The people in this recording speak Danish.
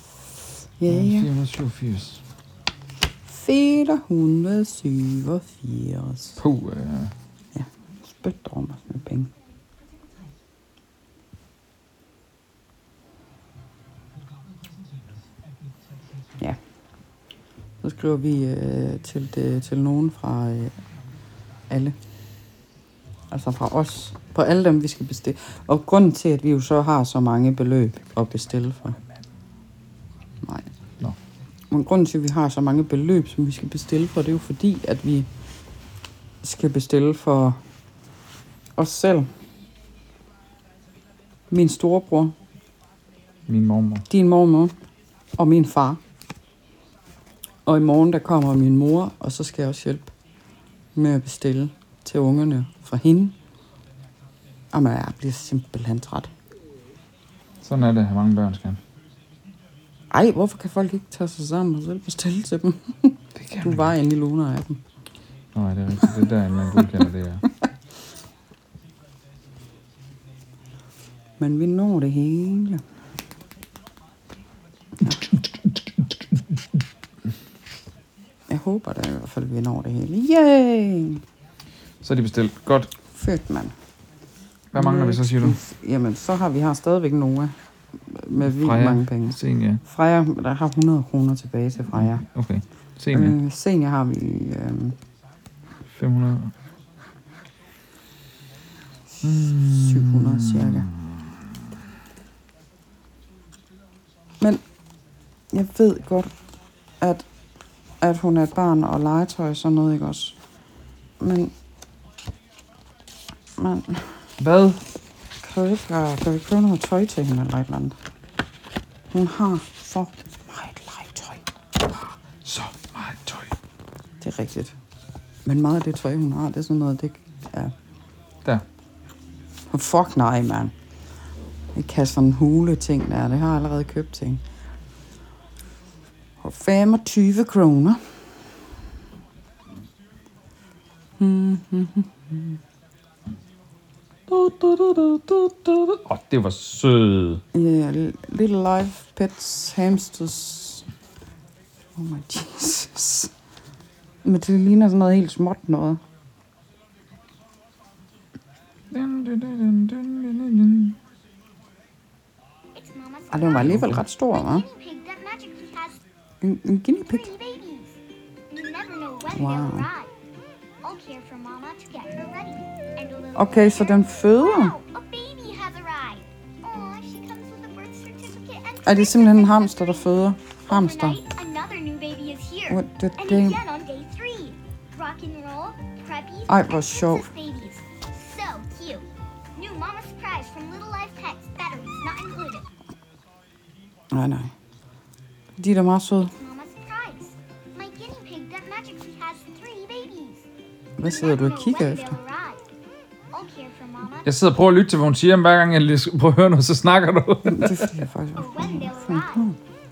Ja, ja. 487. 487. Puh, øh, Spytter om os med penge. Ja. Så skriver vi øh, til, det, til nogen fra øh, alle. Altså fra os. På alle dem, vi skal bestille. Og grunden til, at vi jo så har så mange beløb at bestille for. Nej. Nå. Men grunden til, at vi har så mange beløb, som vi skal bestille for, det er jo fordi, at vi skal bestille for os selv. Min storebror, min mormor. din mormor og min far. Og i morgen der kommer min mor, og så skal jeg også hjælpe med at bestille til ungerne fra hende. Jamen, jeg bliver simpelthen træt. Sådan er det at have mange børn, skal Ej, hvorfor kan folk ikke tage sig sammen og selv bestille til dem? Det kan Du var endelig luner af dem. Nej, det er rigtigt. Det er derinde, man godkender det her. Men vi når det hele. Jeg håber da i hvert fald, at vi når det hele. Yay! Så er de bestilt. Godt. Fedt, mand. Hvad mangler vi så, siger du? Jamen, så har vi har stadigvæk Noah med vildt Freja. mange penge. Senja. Freja, der har 100 kroner tilbage til Freja. Okay. Senja. Øh, senior har vi øh, 500. 700 cirka. Men jeg ved godt, at, at hun er et barn og legetøj og sådan noget, ikke også? Men, men Hvad? kan vi ikke have- kan vi købe noget tøj til hende eller et eller andet? Hun har for meget legetøj. Så meget tøj. Det er rigtigt. Men meget af det tøj, hun har, det er sådan noget, det er... Der. Oh, fuck nej, mand. Det kan sådan en hule ting der, det har jeg allerede købt ting. Og 25 kroner. Du, du, du, du, du, du, du. Åh, det var sød. Yeah, little life pets, hamsters. Oh my Jesus. Men det ligner sådan noget helt småt noget. Mama's Og den var alligevel ret stor, hva'? guinea pig that magically has En, en guinea pig. three babies. You never know when Wow. they'll arrive. I'll care for Mama to get her ready. And a little Okay, så den føder. Wow, a baby has arrived. Aw, she comes with a birth certificate and Er det simpelthen en hamster, der føder? Hamster. Overnight, another new baby is here. What the and damn- again on day three. Rock and roll, preppy, Ej, and hvor sjovt. princess babies. So cute. New mama surprise from Little Life Pets. Batteries not included. Nej, nej. De er da meget søde. Mama surprise. My guinea pig that magically has three babies. Hvad sidder du og kigger efter? I'll care for mama Jeg sidder og prøver at lytte til, hvad hun siger, men hver gang jeg lige prøver at høre noget, så snakker du. Det er fordi, jeg faktisk or også when they'll arrive. Oh,